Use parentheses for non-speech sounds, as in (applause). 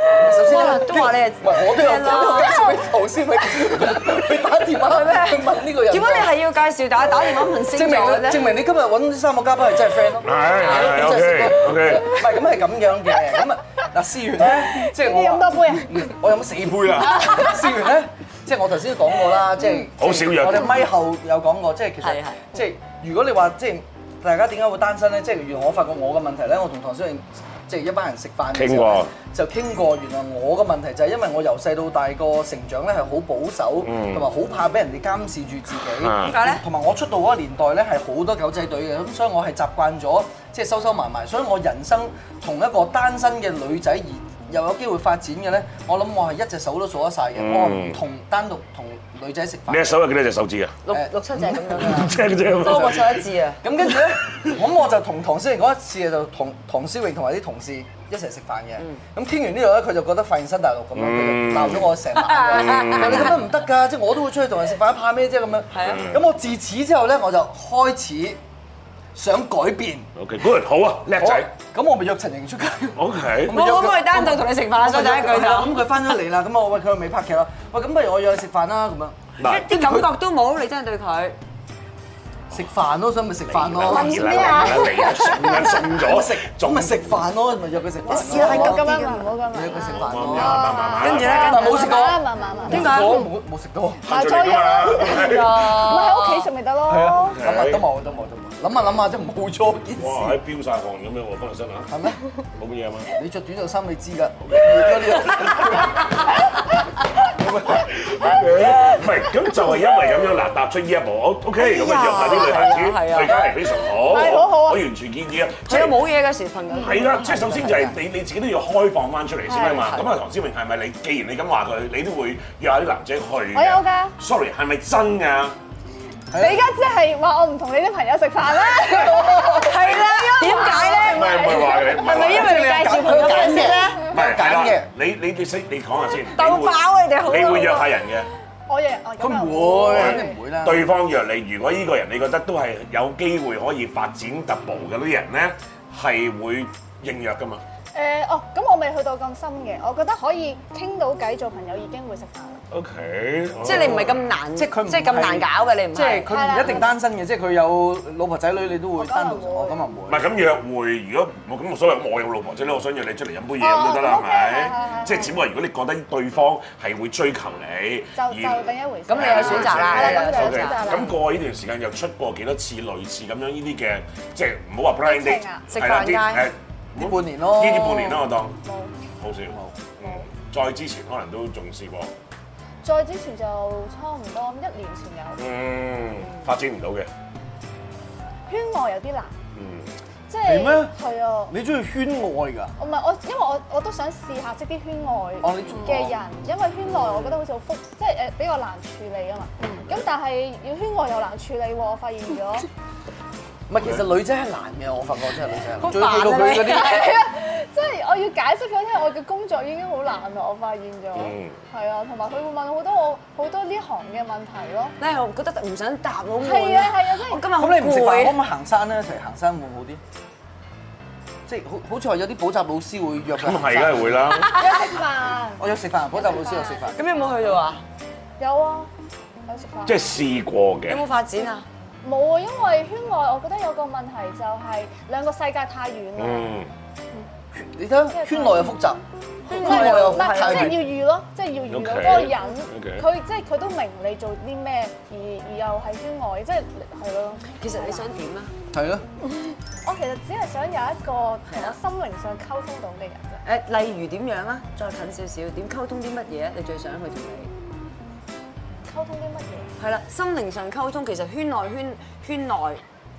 首先哇都話你係唔係我都有咩啦我都有介紹你頭先咪你打電話去問呢個人。點解你係要介紹打打電話問星座證明嘅你啫證？明你今日揾呢三個嘉賓係真係 friend 咯。係係係真係識，OK 咯 OK。唔係咁係咁樣嘅，咁啊嗱試完咧，即係你我飲話多杯啊！嗯我飲咗四杯啦。試完咧，即係我頭先都講過啦，即係啊嗯好少約我哋咪後有講過，即係其係實係即係如果你話即係大家點解會單身咧？即係原來我發覺我嘅問題咧，我同唐小玲即係一班人食飯嘅時傾候過呢就傾過，原來我嘅問題就係因為我由細到大個成長咧係好保守，嗯同埋好怕俾人哋監視住自己。啊點解咧同埋我出道嗰個年代咧係好多狗仔隊嘅，咁所以我係習慣咗即係收收埋埋，所以我人生同一個單身嘅女仔而又有機會發展嘅咧，我諗我係一隻手都數得晒嘅。嗯我唔同單獨同女仔食你隻飯，手有幾多隻手指啊？六誒六七隻咁樣㗎，即係啫。多過上一次啊！咁跟住咧，咁我就同唐詩榮嗰一次就同唐詩榮同埋啲同事一齊食飯嘅。咁傾完呢度咧，佢就覺得發現新大陸咁樣，佢就鬧咗我成晚。佢話你咁樣唔得㗎，即係我都會出去同人食飯，怕咩啫咁樣。嗯係啊咁我自此之後咧，我就開始想改變。 OK good 好啊，叻好仔。咁我咪約陳 (laughs) 瑩出街。 OK 我可唔可以單獨同你食飯啊？所以第一句係啦，咁就佢翻咗嚟啦，咁我喂佢未拍劇啦，喂咁不如我約你食飯啦，咁樣嗱，一啲感覺都冇，你真係對佢。食飯咯，所以咪食飯咯。嚟啦嚟啦嚟啦，送啦送我咗，食咁咪食飯咯，咪約佢食飯咯。試下係唔好咁咁啲樣㗎嘛唔好咁約佢食樣飯啱啱咯。啱啱跟住咧啊。跟但冇食過慢慢慢啊慢點解我冇冇食啊過，但係再再嚟㗎嘛約唔係喺屋企食咪得咯。諗下都冇都冇都冇，諗下諗下真係冇咗件哇！事，喺飆晒汗咁樣喎，今日身啊，係咩？冇乜嘢啊嘛。 (laughs) 你着短袖衫你知 (laughs) 㗎，約咗呢唔係，咁就係因為咁樣嗱，踏出呢一步，我 OK 咁啊，約下啲女孩子，係啊係啊對家係非常好，係好好啊我完全建議啊，即佢係有。冇嘢嘅時朋友。係啦，即係首先就係你你自己都要開放翻出嚟先啊嘛。咁啊，唐詩明係咪你既然你咁話佢，你都會約下啲男仔去嘅？我有㗎 Sorry，係咪真㗎？你而家即係話我唔同你啲朋友食飯啦。係 (laughs) 啦，點解唔咧？係唔係話你，唔係咪因為你介紹朋友認識咧？唔係係啦揀嘅？你你你識你講下先。你鬥會爆啊你哋好啊你會約下人嘅？我約啊我啲，佢唔會，肯定唔會啦。對方約你，如果呢個人你覺得都係有機會可以發展特步嘅啲人咧，係會應約㗎嘛？誒哦，咁我未去到咁深嘅，我覺得可以傾到偈做朋友已經會食飯啦。 OK，即係你唔係咁哦難，即即係佢唔係咁難搞嘅，你唔即係係。佢唔一定單身嘅，即係佢有老婆仔女，你都會單獨。我我咁今日又唔唔唔會係。咁約會，如果冇咁冇所謂，我有老婆啫，我想約你出嚟飲杯嘢咁就得啦，哦係咪哦？即係只不過如果你覺得對方係會追求你，就就另一回事。咁你有選擇啦係啊你有選 OK，擇啦咁過去呢段時間又出過幾多次類似咁樣呢啲嘅，即係唔好話 blind 疫 date，情啊食係啦飯街啲誒呢半年咯呢啲半年咯，我當冇。好少。嗯，再之前可能都仲試過，再之前就差唔多一年前有嗯，發展唔到嘅，圈外有啲難， (laughs) 嗯，即係係咩係啊，你中意圈外㗎？我唔係我，因為我我都想試下識啲圈外哦你中意嘅人，因為圈內我覺得好似好複，即係呃誒比較難處理啊嘛。咁但係要圈外又難處理喎，我發現咗。 (laughs) 唔係，其實女仔係難嘅，我發覺真係女仔係難。最好煩啊到佢嗰啲，即係我要解釋俾佢聽，我嘅工作已經好難啦，我發現咗。嗯係啊，同埋佢會問好多我好多呢行嘅問題咯。咧，我覺得唔想答，好悶。係啊係啊，即我係今日好咁你唔食飯攰可唔。可以行山咧？一齊行山會唔會好啲？即係好好似話有啲補習老師會約佢咁係行梗山係。會啦。 (laughs) 有食飯， (laughs) 我有食飯，補習老師有食飯。咁有冇去到啊？有啊，有食飯。即係試過有嘅，冇發展啊？冇啊，因為圈外我覺得有個問題就係兩個世界太遠啦，嗯，你睇圈內又複雜，圈外又唔太係即係遠。要遇咯，即係要遇到嗰個人 OK，OK，佢即係佢都明你做啲咩，而而又係圈外，即係係咯。其實你想點啊？係咯，我其實只係想有一個同我心靈上溝通到嘅人啫。誒，例如點樣啊？再近少少，點溝通啲乜嘢？啊你最想去同你？溝通啲乜嘢？係啦，心靈上溝通，其實圈內圈圈內